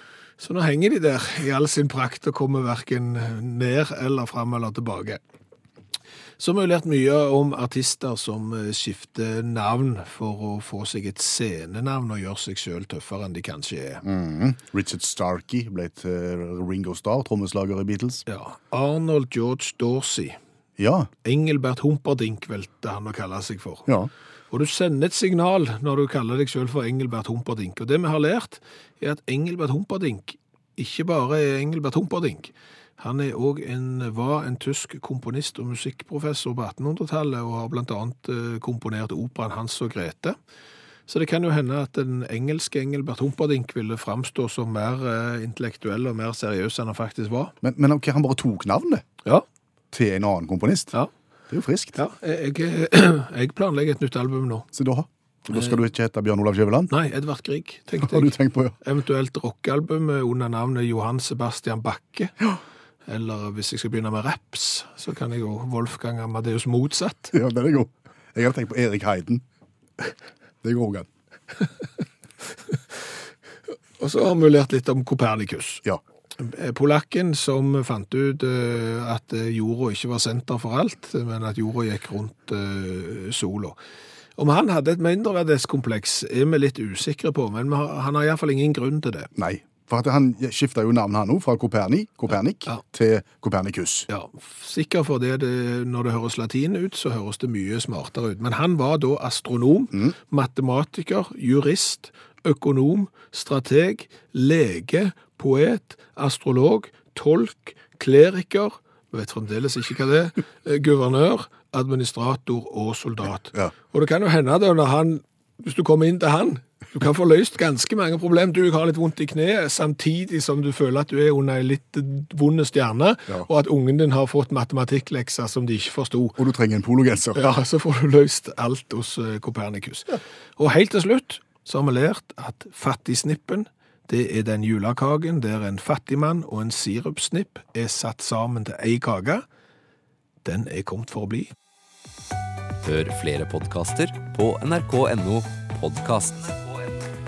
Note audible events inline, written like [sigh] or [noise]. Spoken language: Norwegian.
Så nå henger de der i all sin prakt og kommer hverken ned eller fram eller tilbake. Så vi har lært mye om artister som eh, skifter navn for å få seg et scenenavn og gjøre seg sjøl tøffere enn de kanskje er. Mm. Richard Starkey ble til Ringo Starr, trommeslager i Beatles. Ja. Arnold George Dorsey. Ja. Engelbert Humperdinck velte han å kalle seg for. ja. Og du sender et signal når du kaller deg sjøl for Engelbert Humperdinck. Og det vi har lært, er at Engelbert Humperdinck ikke bare er Engelbert Humperdinck. Han er òg en, var en tysk komponist og musikkprofessor på 1800-tallet, og har annet eh, komponert operaen Hans og Grete. Så det kan jo hende at den engelske Engelbert Humperdinck ville framstå som mer eh, intellektuell og mer seriøs enn han faktisk var. Men, men ok, han bare tok navnet Ja, til en annen komponist. ja. Det er jo friskt. ja jeg, jeg [clears throat] planlegger et nytt album nå. Så da, da skal du ikke hete Bjørn Olav Skjæveland? Nei, Edvard Grieg, tenkte Har du tenkt på, ja. Eventuelt rockealbum under navnet Johan Sebastian Bakke. Eller hvis jeg skal begynne med raps, så kan jeg jo Wolfgang Amadeus Motsatt. Ja, den er god. Jeg hadde tenkt på Erik Heiden. Det går òg an. Og så har vi lært litt om Kopernikus. Ja. Eh, Polakken som fant ut eh, at eh, jorda ikke var senter for alt, men at jorda gikk rundt sola. Om han hadde et mindreverdighetskompleks er vi litt usikre på, men han har iallfall ingen grunn til det. Nei. For han skifta jo navn han òg, fra Koperni, Kopernik Ja. til Kopernikus. Ja, sikkert fordi det, når det høres latin ut, så høres det mye smartere ut. Men han var da astronom, matematiker, jurist, økonom, strateg, lege, poet, astrolog, tolk, kleriker, vi vet fremdeles ikke hva det er, eh, guvernør, administrator og soldat. Ja. Og det kan jo hende da når han, hvis du kommer inn til han, du kan få løst ganske mange problemer. Du har litt vondt i kneet, samtidig som du føler at du er under en litt vond stjerne, Ja. og at ungen din har fått matematikklekser som de ikke forsto. Og du trenger en pologenser. Ja, så får du løst alt hos eh, Kopernikus. Og helt til slutt så har vi lært at fattigsnippen, det er den julekaken der en fattigmann og en sirupsnipp er satt sammen til ei kake. Den er kommet for å bli. Hør flere podkaster på nrk.no podkast.